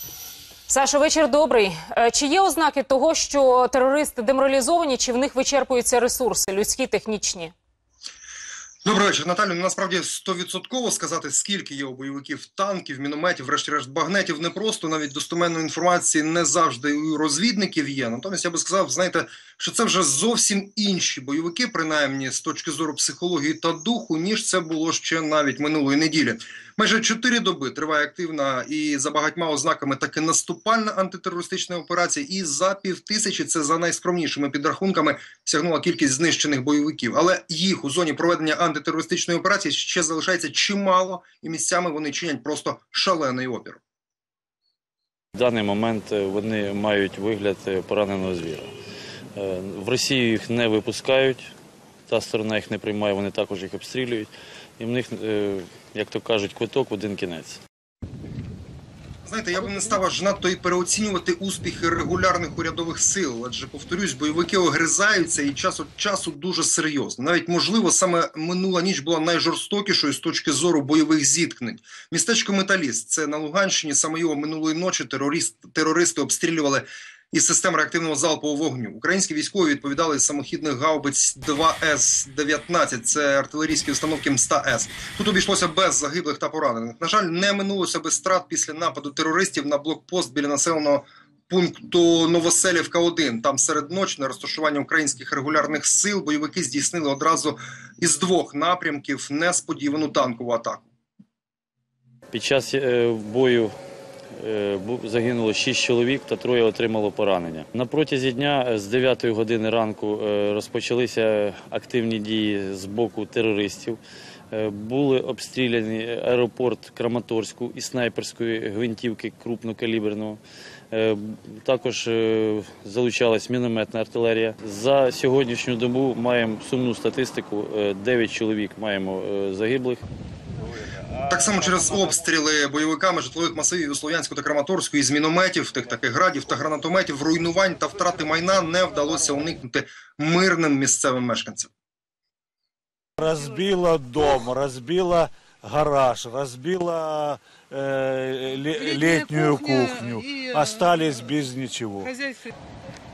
Сашо, вечір добрий. Е, Чи є ознаки того, що терористи деморалізовані, чи в них вичерпуються ресурси людські, технічні? Добрий вечір, Наталю. Ну, Насправді стовідсотково сказати, скільки є у бойовиків танків, мінометів, врешті-решт багнетів не просто Навіть достоменної інформації не завжди у розвідників є. Натомість я би сказав, знаєте, що це вже зовсім інші бойовики, принаймні з точки зору психології та духу, ніж це було ще навіть минулої неділі. Майже чотири доби триває активна і за багатьма ознаками таки наступальна антитерористична операція. І за півтисячі це за найскромнішими підрахунками сягнула кількість знищених бойовиків. Але їх у зоні проведення антитерористичної операції ще залишається чимало, і місцями вони чинять просто шалений опір. В даний момент е, вони мають вигляд е, пораненого звіра. Е, В Росію їх не випускають, та сторона їх не приймає, вони також їх обстрілюють. І в них, е, як то кажуть, квиток в один кінець. Знаєте, я би не став аж надто і переоцінювати успіхи регулярних урядових сил, адже повторюсь, бойовики огризаються і час від часу дуже серйозно. Навіть можливо, саме минула ніч була найжорстокішою з точки зору бойових зіткнень. Містечко Металіст це на Луганщині. Саме його минулої ночі терорист, терористи обстрілювали. Із систем реактивного залпового вогню українські військові відповідали з самохідних гаубиць 2С-19, це артилерійські установки МСТА-С. Тут обійшлося без загиблих та поранених. На жаль, не минулося без страт після нападу терористів на блокпост біля населеного пункту Новоселівка 1 Там серед ночі на розташування українських регулярних сил бойовики здійснили одразу із двох напрямків несподівану танкову атаку. Під час е, бою загинуло 6 чоловік та троє отримало поранення. На протязі дня е, з 9 години ранку е, розпочалися активні дії з боку терористів. Е, Були обстріляні аеропорт Краматорську із снайперської гвинтівки крупнокаліберного. Е, Також е, залучалась мінометна артилерія. За сьогоднішню добу маємо сумну статистику. 9 чоловік маємо е, загиблих. Так само через обстріли бойовиками житлових масивів у Слов'янську та Краматорську із мінометів, тих таких градів та гранатометів, руйнувань та втрати майна не вдалося уникнути мирним місцевим мешканцям. Разбила дом, разбила гараж, разбила э, ле- Летняя кухню. э, Остались без ничего.